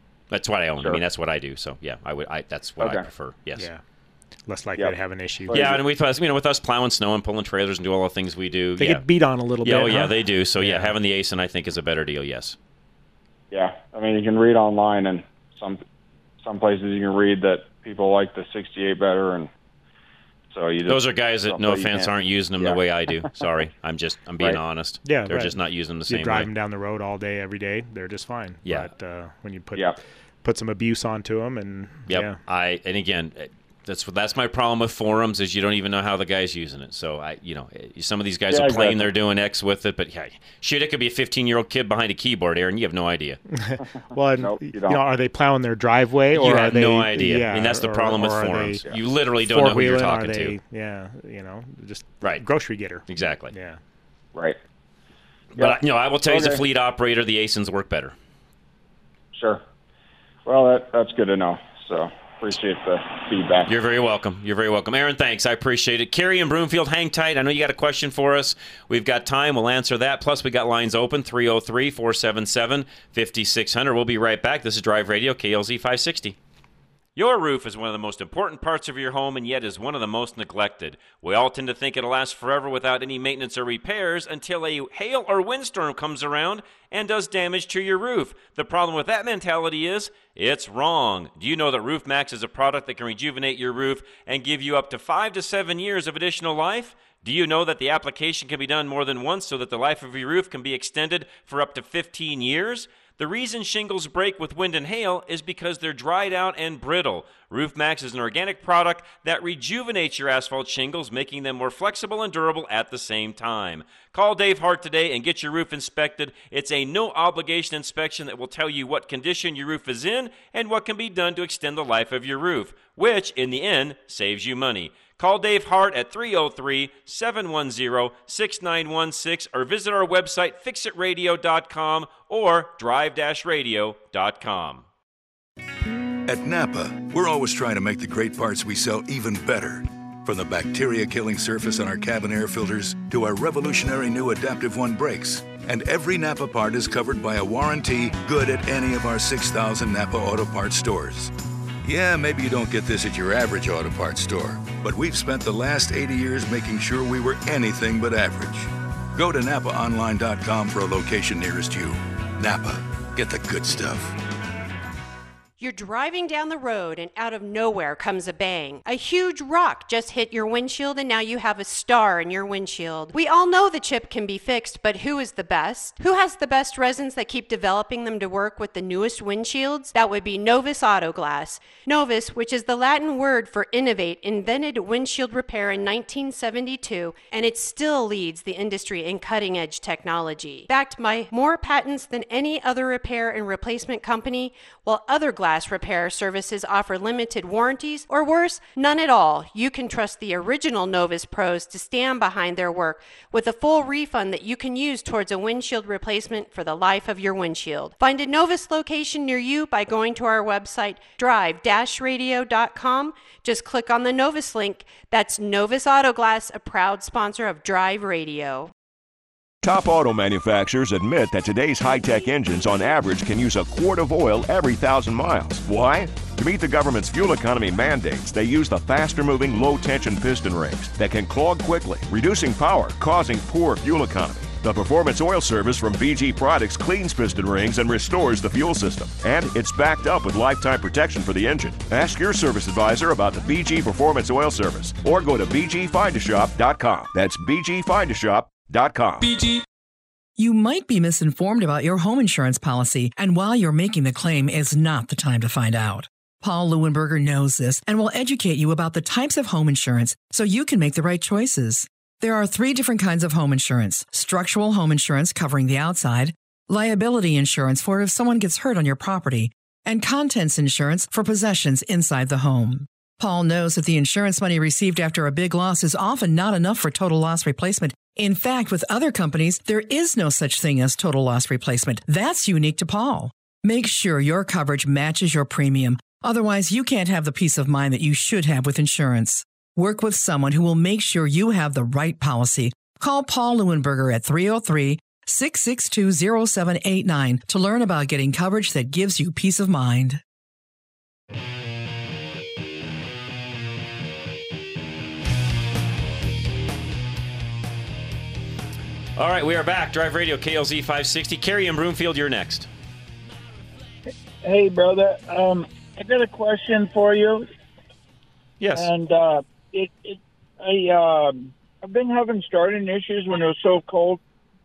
That's what I own. I mean, that's what I do. So yeah, I would. I that's what I prefer. Yes. Yeah. Less likely Yep. to have an issue. Yeah, and with us, you know, with us plowing snow and pulling trailers and do all the things we do, They yeah. get beat on a little yeah, bit, Oh, yeah, they do. So yeah, Yeah. having the Aisin, I think, is a better deal. Yes. yeah. I mean, you can read online, and some some places you can read that people like the 68 better, and so you. Those are guys that, no offense, aren't using them Yeah. the way I do. Sorry, I'm just I'm being Right. honest. Yeah, they're right. just not using them the you same drive way. them down the road all day, every day. They're just fine. Yeah. But uh, when you put Yeah. put some abuse onto them, and Yep. yeah, I and again, that's that's my problem with forums is you don't even know how the guy's using it. So I, you know, eh, some of these guys Yeah, are playing, exactly. they're doing X with it, but yeah, shit, it could be a 15 year old kid behind a keyboard, Aaron. You have no idea. well, and, Nope, you you, don't. know, are they plowing their driveway, or you are have they? no idea. Yeah, I mean, that's the or- problem with or are forums. they You literally don't know who you're talking they- to. Yeah, you know, just Right. grocery getter. Exactly. Yeah. Right. But you know, I will tell you, as a fleet operator, the Aisins work better. Sure. Well, that that's good to know. So appreciate the feedback. You're very welcome. You're very welcome. Aaron, thanks. I appreciate it. Carrie and Broomfield, hang tight. I know you got a question for us. We've got time. We'll answer that. Plus, we got lines open 303 477 5600. We'll be right back. This is Drive Radio, KLZ 560. Your roof is one of the most important parts of your home and yet is one of the most neglected. We all tend to think it'll last forever without any maintenance or repairs until a hail or windstorm comes around and does damage to your roof. The problem with that mentality is it's wrong. Do you know that Roof Max is a product that can rejuvenate your roof and give you up to 5 to 7 years of additional life? Do you know that the application can be done more than once so that the life of your roof can be extended for up to 15 years? The reason shingles break with wind and hail is because they're dried out and brittle. Roof Max is an organic product that rejuvenates your asphalt shingles, making them more flexible and durable at the same time. Call Dave Hart today and get your roof inspected. It's a no obligation inspection that will tell you what condition your roof is in and what can be done to extend the life of your roof, which in the end saves you money. Call Dave Hart at 303 710 6916 or visit our website fixitradio.com or drive radio.com. At Napa, we're always trying to make the great parts we sell even better. From the bacteria killing surface on our cabin air filters to our revolutionary new Adaptive One brakes. And every Napa part is covered by a warranty good at any of our 6,000 Napa Auto Parts stores. Yeah, maybe you don't get this at your average auto parts store, but we've spent the last 80 years making sure we were anything but average. Go to NapaOnline.com for a location nearest you. Napa, get the good stuff. You're driving down the road and out of nowhere comes a bang. A huge rock just hit your windshield and now you have a star in your windshield. We all know the chip can be fixed, but who is the best? Who has the best resins that keep developing them to work with the newest windshields? That would be Novus Auto Glass. Novus, which is the Latin word for innovate, invented windshield repair in 1972 and it still leads the industry in cutting edge technology. Backed by more patents than any other repair and replacement company, while other glass repair services offer limited warranties, or worse, none at all. You can trust the original Novus pros to stand behind their work with a full refund that you can use towards a windshield replacement for the life of your windshield. Find a Novus location near you by going to our website, drive-radio.com. Just click on the Novus link. That's Novus Auto Glass, a proud sponsor of Drive Radio. Top auto manufacturers admit that today's high tech engines, on average, can use a quart of oil every thousand miles. Why? To meet the government's fuel economy mandates, they use the faster moving, low tension piston rings that can clog quickly, reducing power, causing poor fuel economy. The Performance Oil Service from BG Products cleans piston rings and restores the fuel system. And it's backed up with lifetime protection for the engine. Ask your service advisor about the BG Performance Oil Service or go to bgfindashop.com. That's bgfindashop.com. BG. You might be misinformed about your home insurance policy, and while you're making the claim is not the time to find out. Paul Leuenberger knows this and will educate you about the types of home insurance so you can make the right choices. There are three different kinds of home insurance structural home insurance covering the outside, liability insurance for if someone gets hurt on your property, and contents insurance for possessions inside the home. Paul knows that the insurance money received after a big loss is often not enough for total loss replacement. In fact, with other companies, there is no such thing as total loss replacement. That's unique to Paul. Make sure your coverage matches your premium. Otherwise, you can't have the peace of mind that you should have with insurance. Work with someone who will make sure you have the right policy. Call Paul Leuenberger at 303 662 0789 to learn about getting coverage that gives you peace of mind. All right, we are back. Drive Radio KLZ 560. Kerry and Broomfield, you're next. Hey, brother. Um, I got a question for you. Yes. And uh, it, it, I, um, I've been having starting issues when it was so cold,